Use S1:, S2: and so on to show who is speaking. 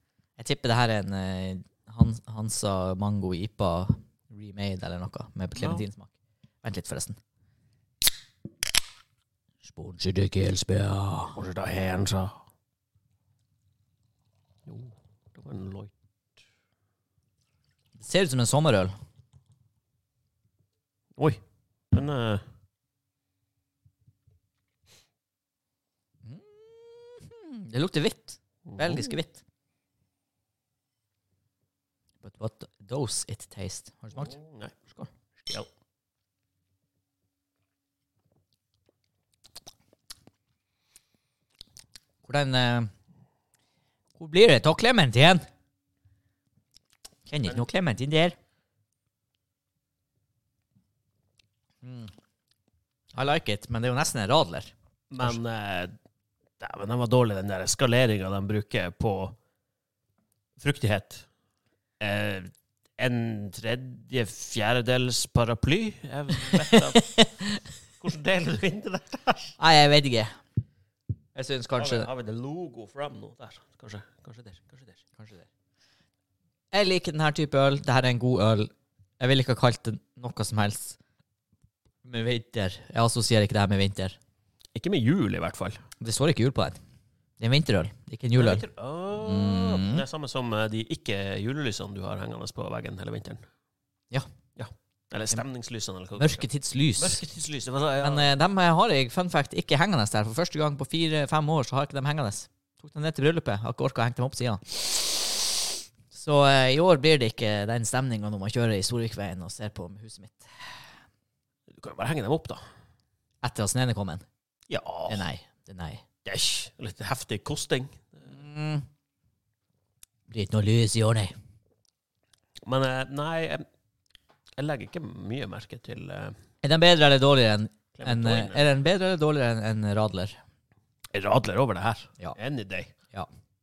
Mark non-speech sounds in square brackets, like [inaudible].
S1: Jeg tipper det her er en eh, Han- Hansa Mango Ipa remade eller noe med clementinsmak. I Vent litt, forresten. Sponsedykk Helsbya.
S2: Kanskje det er en sa. Jo, det var en Lloyd.
S1: Det ser ut som en sommerøl.
S2: Oi, den eh,
S1: Mhm. Det lukter hvitt.
S2: mm.
S1: Belgisk hvitt. But what does it taste? Har du smakt?
S2: Nei.
S1: Skål.
S2: Skål.
S1: Hvordan eh, Hvor blir det av Clementine? Kjenner ikke noe Clementine der. Mm. I like it, men det er jo nesten en radler.
S2: Men eh, dæven, den var dårlig, den der skaleringa de bruker på fruktighet. Eh, en tredje fjerdedels paraply? Jeg vet da [laughs] Hvordan deler du inn det der?
S1: Nei, jeg vet ikke. Jeg syns kanskje
S2: Har vi det logo fram nå? Der. Kanskje, kanskje der. Kanskje der.
S1: Kanskje det. Jeg liker denne type øl. Dette er en god øl. Jeg vil ikke ha kalt det noe som helst med vinter. Jeg assosierer ikke det her med vinter.
S2: Ikke med jul, i hvert fall.
S1: Det står ikke jul på den. Det er en vinterøl, ikke en
S2: Jeg
S1: juleøl.
S2: liker- Åh,
S1: Mm.
S2: Det er samme som eh, de ikke-julelysene du har hengende på veggen hele vinteren.
S1: Ja.
S2: ja. Eller stemningslysene. Eller hva det
S1: Mørke tids lys.
S2: Mørketidslys. Det var så, ja.
S1: Men eh, dem har jeg fun fact ikke hengende der. For første gang på fire-fem år så har jeg ikke dem hengende. Tok dem ned til bryllupet. Har ikke orka å henge dem opp siden. Så eh, i år blir det ikke den stemninga når man kjører i Storvikveien og ser på huset mitt
S2: Du kan jo bare henge dem opp, da.
S1: etter at snøen er kommet.
S2: Ja,
S1: Det er nei. Det er nei.
S2: det er ikke litt heftig kosting.
S1: Mm. Blir ikke noe lys i år, nei.
S2: Men eh, nei, jeg, jeg legger ikke mye merke til eh,
S1: Er den bedre eller dårligere enn enn, eh,
S2: Clementine.
S1: Er den bedre eller dårligere enn enn Radler?
S2: Jeg radler over det her.
S1: Ja.
S2: Any day.